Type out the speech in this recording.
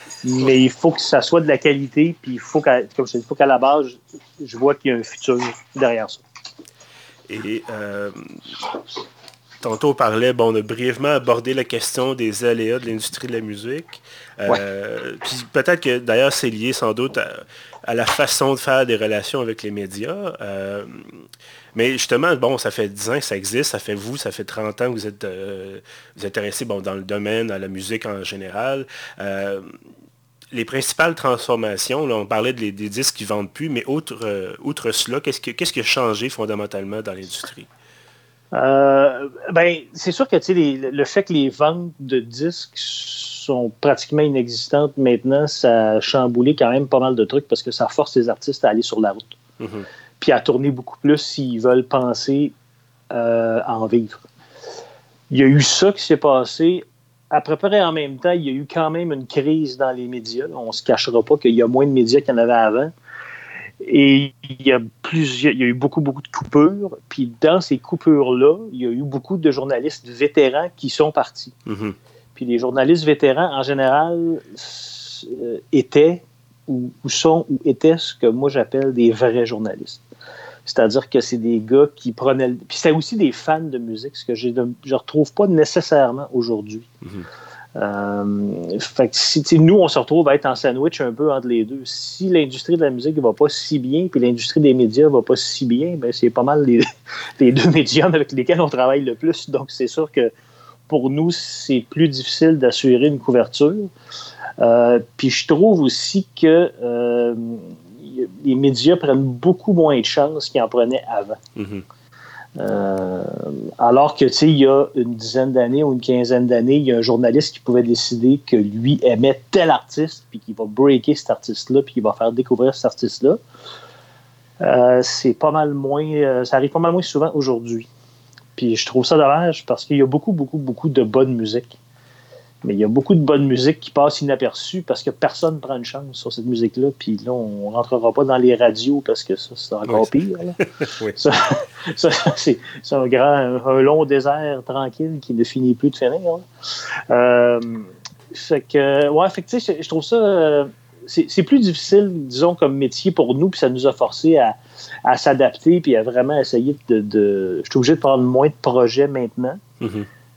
Mais il faut que ça soit de la qualité, puis il faut qu'à, comme je faut qu'à la base, je vois qu'il y a un futur derrière ça. Et euh, Tantôt, on parlait, bon, on a brièvement abordé la question des aléas de l'industrie de la musique. Euh, puis peut-être que d'ailleurs, c'est lié sans doute à, la façon de faire des relations avec les médias. Euh, mais justement, bon, ça fait 10 ans que ça existe, ça fait vous, ça fait 30 ans que vous êtes, euh, intéressé bon, dans le domaine, à la musique en général les principales transformations, on parlait des disques qui ne vendent plus, mais outre, outre cela, qu'est-ce qui a changé fondamentalement dans l'industrie? Euh, ben, c'est sûr que le fait que les ventes de disques sont pratiquement inexistantes maintenant, ça a chamboulé quand même pas mal de trucs parce que ça force les artistes à aller sur la route. Mm-hmm. Puis à tourner beaucoup plus s'ils veulent penser euh, à en vivre. Il y a eu ça qui s'est passé. À peu près en même temps, il y a eu quand même une crise dans les médias. On ne se cachera pas qu'il y a moins de médias qu'il y en avait avant. Et il y a plusieurs, il y a eu beaucoup, beaucoup de coupures. Puis dans ces coupures-là, il y a eu beaucoup de journalistes vétérans qui sont partis. Mm-hmm. Puis les journalistes vétérans, en général, euh, étaient ou, sont ou étaient ce que moi j'appelle des vrais journalistes. C'est-à-dire que c'est des gars qui prenaient. Puis c'est aussi des fans de musique, ce que je ne retrouve pas nécessairement aujourd'hui. Mm-hmm. Euh, fait que si nous, on se retrouve à être en sandwich un peu entre les deux. Si l'industrie de la musique va pas si bien, puis l'industrie des médias va pas si bien, ben c'est pas mal les, les, deux médiums avec lesquels on travaille le plus. Donc c'est sûr que pour nous, c'est plus difficile d'assurer une couverture. Euh, puis je trouve aussi que euh, les médias prennent beaucoup moins de chances qu'ils en prenaient avant. Mm-hmm. Euh, alors que, tu sais, il y a une dizaine d'années ou une quinzaine d'années, il y a un journaliste qui pouvait décider que lui aimait tel artiste, puis qu'il va breaker cet artiste-là, puis qu'il va faire découvrir cet artiste-là. Euh, c'est pas mal moins, euh, ça arrive pas mal moins souvent aujourd'hui. Puis je trouve ça dommage parce qu'il y a beaucoup, beaucoup, beaucoup de bonne musique. Mais il y a beaucoup de bonne musique qui passe inaperçue parce que personne ne prend une chance sur cette musique-là. Puis là, on n'entrera pas dans les radios parce que ça, c'est encore pire. Ça, c'est, un grand, un long désert tranquille qui ne finit plus de finir. Euh, fait que, ouais, fait que, je trouve ça. Euh, c'est, plus difficile, disons, comme métier pour nous, puis ça nous a forcé à, s'adapter, puis à vraiment essayer de, Je suis obligé de prendre moins de projets maintenant. Mm-hmm.